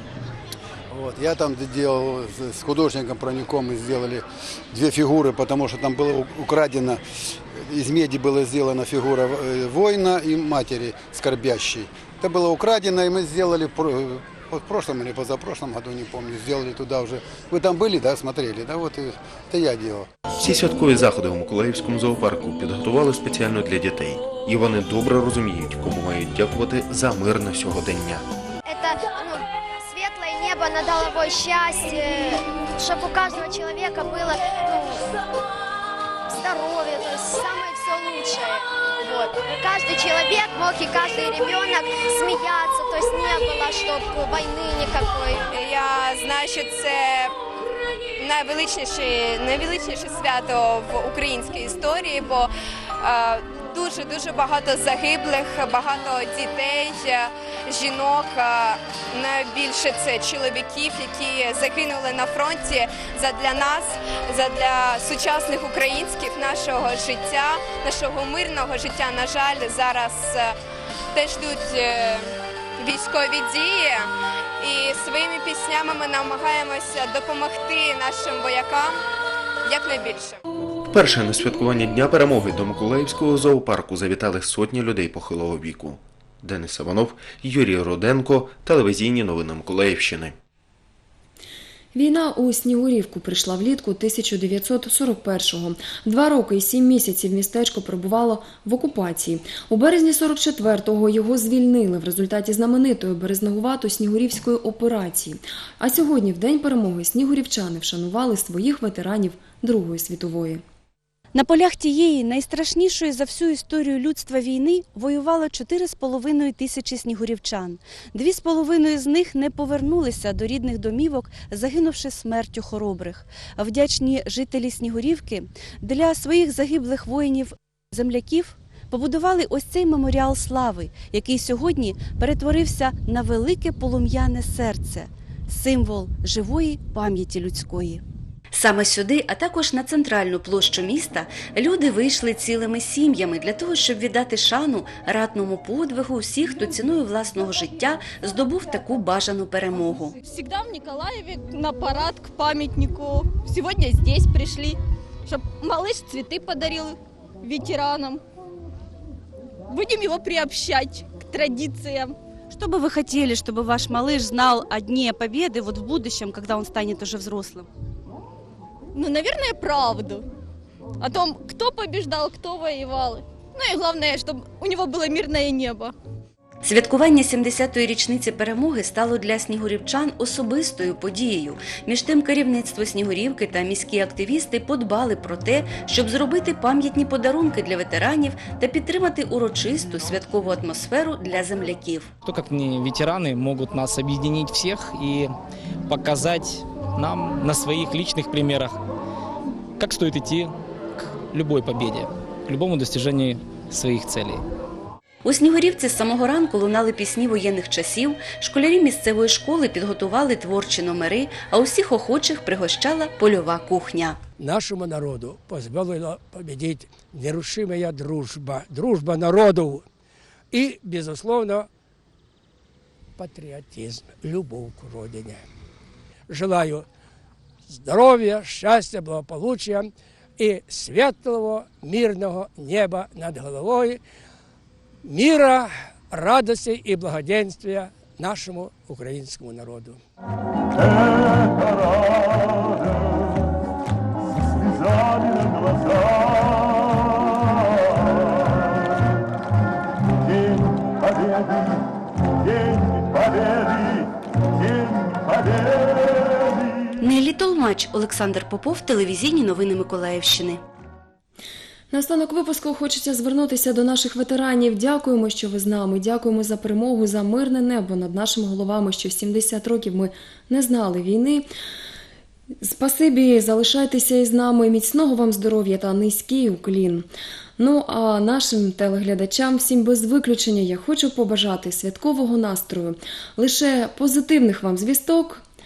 Вот. Я там делал с художником Проником, мы сделали две фигуры, потому что там было украдено, из меди была сделана фигура э, воина и матери скорбящей. Это было украдено, и мы сделали в э, прошлом или позапрошлом году, не помню, сделали туда вже. Ви там були, да, смотрели, да, вот э, і я делал. Всі святкові заходи у Миколаївському зоопарку підготували спеціально для дітей, і вони добре розуміють, кому мають дякувати за мирне сьогодення чтобы она дала его счастье, чтобы у каждого человека было ну, здоровье, то есть самое все лучшее. Вот. Каждый человек мог и каждый ребенок смеяться, то есть не было чтобы войны никакой. Я знаю, що це найвеличніше, найвеличніше свято в українській історії, бо е, дуже дуже багато загиблих, багато дітей, е, жінок. е, Найбільше це чоловіків, які загинули на фронті задля нас, задля сучасних українських нашого життя, нашого мирного життя. На жаль, зараз е, теж йдуть військові дії. І своїми піснями ми намагаємося допомогти нашим воякам якнайбільше. Вперше на святкування Дня перемоги до Миколаївського зоопарку завітали сотні людей похилого віку. Денис Саванов, Юрій Руденко, телевізійні новини Миколаївщини. Війна у Снігурівку прийшла влітку 1941-го. Два роки і сім місяців містечко перебувало в окупації. У березні 44-го його звільнили в результаті знаменитої березнегувато-снігурівської операції. А сьогодні, в день перемоги, снігурівчани вшанували своїх ветеранів Другої світової. На полях тієї найстрашнішої за всю історію людства війни воювало 4,5 тисячі снігурівчан. Дві з половиною з них не повернулися до рідних домівок, загинувши смертю хоробрих. Вдячні жителі Снігурівки для своїх загиблих воїнів земляків побудували ось цей меморіал слави, який сьогодні перетворився на велике полум'яне серце, символ живої пам'яті людської. Саме сюди, а також на центральну площу міста, люди вийшли цілими сім'ями для того, щоб віддати шану ратному подвигу всіх, хто ціною власного життя здобув таку бажану перемогу. Завжди в Ніколаєві на парад к пам'ятнику. Сьогодні здесь прийшли, щоб малиш цвіти подарили ветеранам. Будемо його приобщати к традиціям. Что бы вы хотели, чтобы ваш малыш знал о дне победы вот в будущем, когда он станет уже взрослым? Ну, наверное, правду. О том, кто побеждал, кто воевал. Ну і головне, щоб у него было мирное небо. Святкування 70-ї річниці перемоги стало для снігурівчан особистою подією. Між тим, керівництво снігурівки та міські активісти подбали про те, щоб зробити пам'ятні подарунки для ветеранів та підтримати урочисту святкову атмосферу для земляків. То як не ветерани можуть нас об'єднати всіх і показати нам на своих личных примерах, как стоит идти к любой победе, к любому достижению своих целей. У Снігурівці з самого ранку лунали пісні воєнних часів, школярі місцевої школи підготували творчі номери, а усіх охочих пригощала польова кухня. Нашему народу позволила победить нерушимая дружба, дружба народов и, безусловно, патриотизм, любовь к родине. Желаю здоровья, счастья, благополучия и светлого, мирного неба над головой, мира, радости и благоденствия нашему украинскому народу. Олександр Попов, телевізійні новини Миколаївщини. Наостанок випуску хочеться звернутися до наших ветеранів. Дякуємо, що ви з нами. Дякуємо за перемогу, за мирне небо над нашими головами, що 70 років ми не знали війни. Спасибі, залишайтеся із нами. Міцного вам здоров'я та низький уклін. Ну а нашим телеглядачам всім без виключення я хочу побажати святкового настрою, лише позитивних вам звісток